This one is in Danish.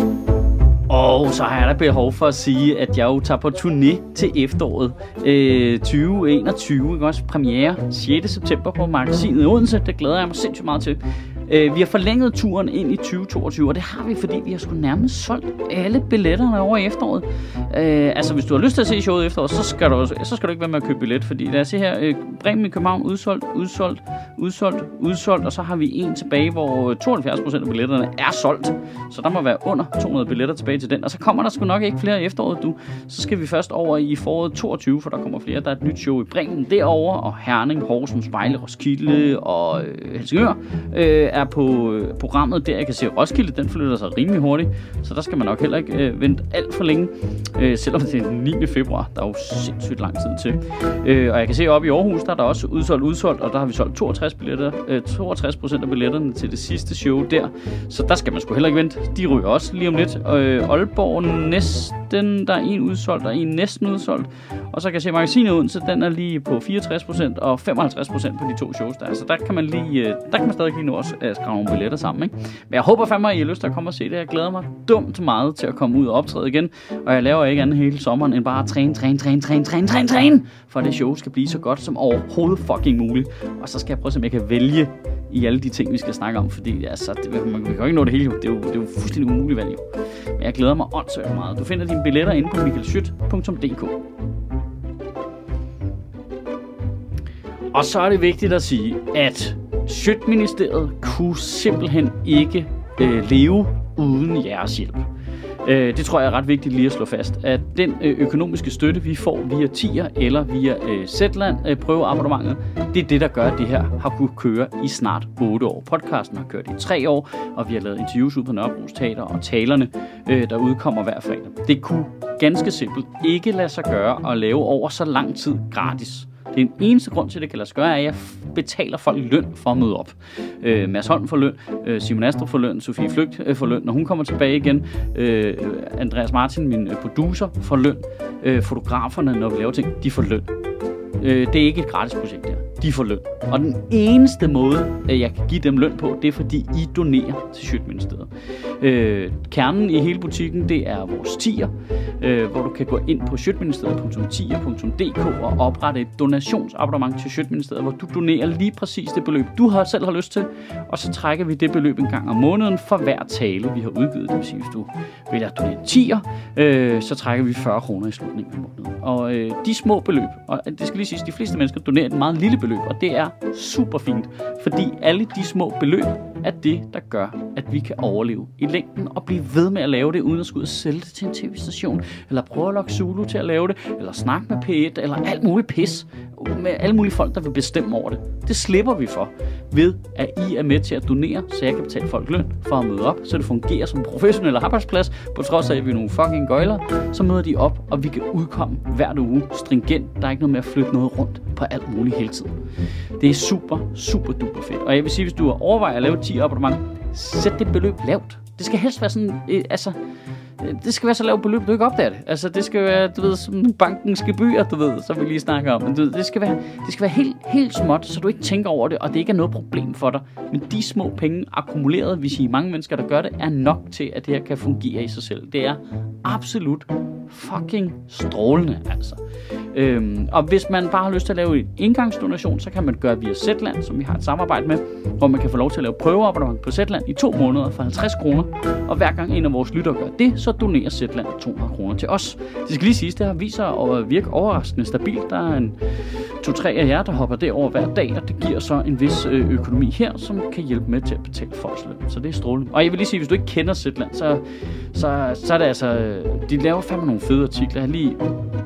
Og så har jeg da behov for at sige, at jeg jo tager på turné til efteråret øh, 2021. Ikke også premiere 6. september på magasinet i Odense. Det glæder jeg mig sindssygt meget til. Øh, vi har forlænget turen ind i 2022, og det har vi, fordi vi har sgu nærmest solgt alle billetterne over i efteråret. Øh, altså, hvis du har lyst til at se showet i efteråret, så skal du, så skal du ikke være med at købe billet, fordi lad os se her, øh, Bremen i København udsolgt, udsolgt, udsolgt, udsolgt, og så har vi en tilbage, hvor øh, 72% af billetterne er solgt. Så der må være under 200 billetter tilbage til den, og så kommer der sgu nok ikke flere i efteråret, du. Så skal vi først over i foråret 22, for der kommer flere. Der er et nyt show i Bremen derovre, og Herning, Horsens, Vejle, Roskilde og øh, Helsingør øh, er på øh, programmet der. Jeg kan se, at Roskilde, den flytter sig rimelig hurtigt, så der skal man nok heller ikke øh, vente alt for længe, øh, selvom det er den 9. februar. Der er jo sindssygt lang tid til. Øh, og jeg kan se, at oppe i Aarhus, der er der også udsolgt, udsolgt, og der har vi solgt 62 billetter, øh, 62 procent af billetterne til det sidste show der. Så der skal man sgu heller ikke vente. De ryger også lige om lidt. Øh, Aalborg næsten, der er en udsolgt, og en næsten udsolgt. Og så kan jeg se, at magasinet Odense, den er lige på 64 procent og 55 procent på de to shows der. er. Så der kan man lige, øh, der kan man stadig lige nå også at øh, skrave nogle billetter sammen. Ikke? Men jeg håber fandme, at I har lyst til at komme og se det. Jeg glæder mig dumt meget til at komme ud og optræde igen. Og jeg laver ikke andet hele sommeren end bare at træne, træne, træne, træne, træne, træne, træne. For at det show skal blive så godt som overhovedet fucking muligt. Og så skal jeg prøve, at se, om jeg kan vælge i alle de ting, vi skal snakke om. Fordi altså, det, man, vi kan jo ikke nå det hele. jo. Det er jo, det er jo fuldstændig umuligt valg. jo. Men jeg glæder mig åndssvagt meget. Du finder dine billetter inde på michaelschyt.dk. Og så er det vigtigt at sige, at Sjøtministeriet kunne simpelthen ikke øh, leve uden jeres hjælp. Øh, det tror jeg er ret vigtigt lige at slå fast, at den øh, økonomiske støtte, vi får via TIR eller via øh, Zetland øh, prøveabonnementet, det er det, der gør, at det her har kunnet køre i snart 8 år. Podcasten har kørt i 3 år, og vi har lavet interviews ude på Nørrebro's Teater, og talerne, øh, der udkommer hver fredag. Det kunne ganske simpelt ikke lade sig gøre at lave over så lang tid gratis. Den eneste grund til, at det kan lade sig gøre, er, at jeg f- betaler folk løn for at møde op. Øh, Mads Holm får løn, øh, Simon Astrup får løn, Sofie Flygt øh, får løn, når hun kommer tilbage igen. Øh, Andreas Martin, min øh, producer, får løn. Øh, fotograferne, når vi laver ting, de får løn. Øh, det er ikke et gratis projekt der. De får løn. Og den eneste måde, øh, jeg kan give dem løn på, det er fordi I donerer til Sjøtministeriet. Øh, kernen i hele butikken, det er vores tier, øh, hvor du kan gå ind på sjøtministeriet.tier.dk og oprette et donationsabonnement til Sjøtministeriet, hvor du donerer lige præcis det beløb, du har selv har lyst til, og så trækker vi det beløb en gang om måneden for hver tale, vi har udgivet. Det vil sige, hvis du vælger at donere 10'er, øh, så trækker vi 40 kroner i slutningen af måneden. Og øh, de små beløb, og det skal lige siges, de fleste mennesker donerer et meget lille beløb, og det er super fint, fordi alle de små beløb er det, der gør, at vi kan overleve i længden og blive ved med at lave det, uden at skulle ud og sælge det til en tv-station, eller prøve at lokke Zulu til at lave det, eller snakke med P1, eller alt muligt pis med alle mulige folk, der vil bestemme over det. Det slipper vi for, ved at I er med til at donere, så jeg kan betale folk løn for at møde op, så det fungerer som en professionel arbejdsplads, på trods af, at vi er nogle fucking gøjler, så møder de op, og vi kan udkomme hver uge stringent. Der er ikke noget med at flytte noget rundt på alt muligt hele tiden. Det er super, super duper fedt. Og jeg vil sige, hvis du overvejer at lave et 10 abonnement, sæt det beløb lavt. Det skal helst være sådan, øh, altså, øh, det skal være så lavt beløb, du ikke opdager det. Altså, det skal være, du ved, som bankens gebyr, du ved, som vi lige snakker om. Men Du ved, det skal være, det skal være helt, helt småt, så du ikke tænker over det, og det ikke er noget problem for dig. Men de små penge akkumuleret, hvis I er mange mennesker, der gør det, er nok til, at det her kan fungere i sig selv. Det er absolut fucking strålende, altså. Øhm, og hvis man bare har lyst til at lave en engangsdonation, så kan man gøre via Zetland, som vi har et samarbejde med, hvor man kan få lov til at lave prøveabonnement på Zetland i to måneder for 50 kroner. Og hver gang en af vores lyttere gør det, så donerer Zetland 200 kroner til os. Det skal lige siges, det har vist sig at virke overraskende stabilt. Der er en to-tre af jer, der hopper derover hver dag, og det giver så en vis øh, økonomi her, som kan hjælpe med til at betale folks løn. Så det er strålende. Og jeg vil lige sige, hvis du ikke kender Zetland, så, så, så er det altså... øh, De laver fandme nogle fede artikler. Jeg har lige